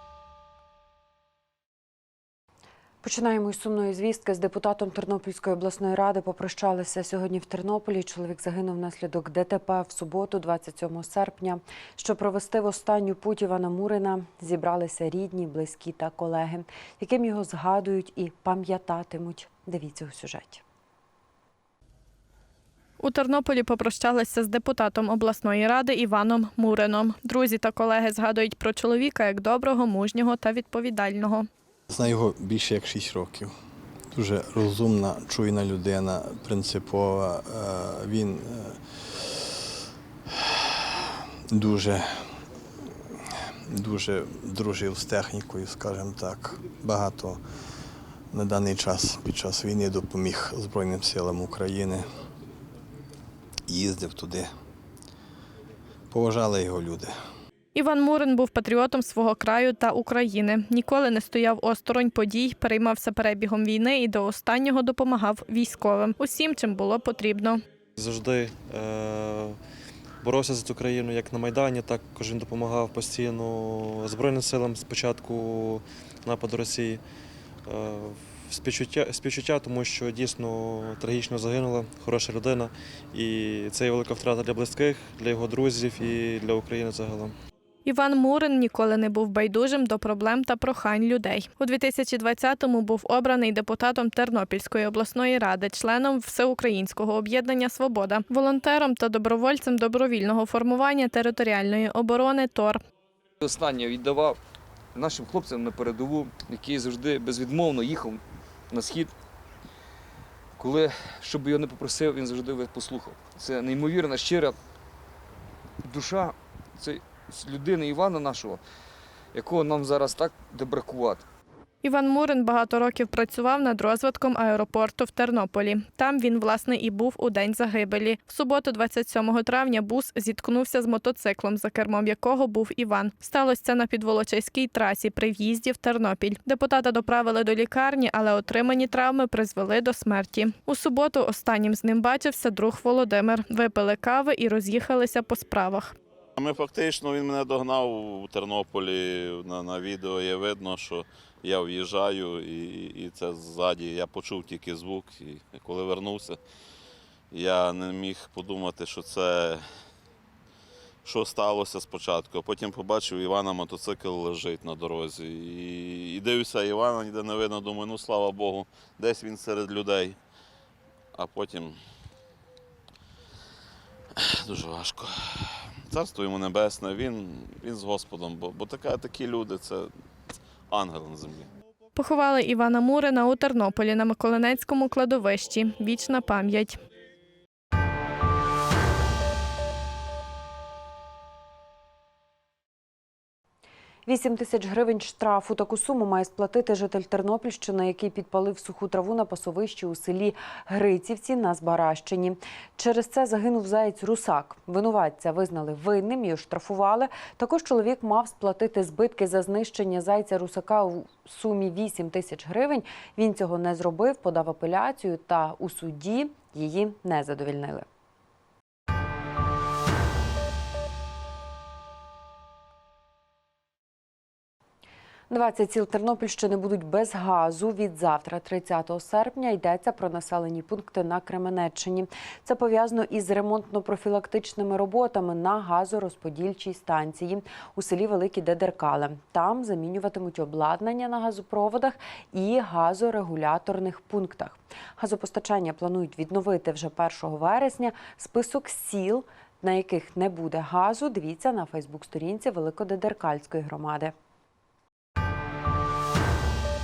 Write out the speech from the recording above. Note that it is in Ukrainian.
Починаємо із сумної звістки. З депутатом Тернопільської обласної ради попрощалися сьогодні в Тернополі. Чоловік загинув внаслідок ДТП в суботу, 27 серпня. Щоб провести в останню путь Івана Мурина, зібралися рідні, близькі та колеги, яким його згадують і пам'ятатимуть. Дивіться у сюжеті. У Тернополі попрощалися з депутатом обласної ради Іваном Мурином. Друзі та колеги згадують про чоловіка як доброго, мужнього та відповідального. Знаю його більше як 6 років. Дуже розумна, чуйна людина, принципова. Е, Він е, дуже, дуже дружив з технікою, скажімо так. Багато на даний час під час війни допоміг Збройним силам України. Їздив туди. Поважали його люди. Іван Мурин був патріотом свого краю та України. Ніколи не стояв осторонь подій, переймався перебігом війни і до останнього допомагав військовим усім, чим було потрібно. Завжди е, боровся за цю країну як на Майдані, також він допомагав постійно Збройним силам з початку нападу Росії. Е, співчуття, співчуття, тому що дійсно трагічно загинула хороша людина. І це є велика втрата для близьких, для його друзів і для України загалом. Іван Мурин ніколи не був байдужим до проблем та прохань людей. У 2020-му був обраний депутатом Тернопільської обласної ради, членом Всеукраїнського об'єднання Свобода, волонтером та добровольцем добровільного формування територіальної оборони ТОР. Останнє віддавав нашим хлопцям на передову, який завжди безвідмовно їхав на схід. Коли, що би його не попросив, він завжди послухав. Це неймовірна, щира душа це людини Івана нашого, якого нам зараз так де бракувати. Іван Мурин багато років працював над розвитком аеропорту в Тернополі. Там він, власне, і був у день загибелі. В суботу, 27 травня, бус зіткнувся з мотоциклом, за кермом якого був Іван. Сталося це на підволочиській трасі при в'їзді в Тернопіль. Депутата доправили до лікарні, але отримані травми призвели до смерті. У суботу останнім з ним бачився друг Володимир. Випили кави і роз'їхалися по справах. Ми фактично він мене догнав у Тернополі на, на відео. Є видно, що я в'їжджаю, і, і це ззаді. Я почув тільки звук. І коли вернувся, я не міг подумати, що це що сталося спочатку. Потім побачив Івана мотоцикл лежить на дорозі. І, і дивлюся, Івана ніде не видно. Думаю, ну слава Богу, десь він серед людей. А потім дуже важко. Царство йому небесне, він, він з Господом, бо, бо така, такі люди це ангел на землі. Поховали Івана Мурина у Тернополі на Миколинецькому кладовищі. Вічна пам'ять. Вісім тисяч гривень штрафу. Таку суму має сплатити житель Тернопільщини, який підпалив суху траву на пасовищі у селі Грицівці на Збаращині. Через це загинув заєць Русак. Винуватця визнали винним і оштрафували. Також чоловік мав сплатити збитки за знищення зайця Русака у сумі 8 тисяч гривень. Він цього не зробив, подав апеляцію та у суді її не задовільнили. 20 сіл Тернопільщини будуть без газу від завтра, 30 серпня. Йдеться про населені пункти на Кременеччині. Це пов'язано із ремонтно-профілактичними роботами на газорозподільчій станції у селі Великі Дедеркале. Там замінюватимуть обладнання на газопроводах і газорегуляторних пунктах. Газопостачання планують відновити вже 1 вересня. Список сіл, на яких не буде газу, дивіться на Фейсбук-сторінці Великодедеркальської громади.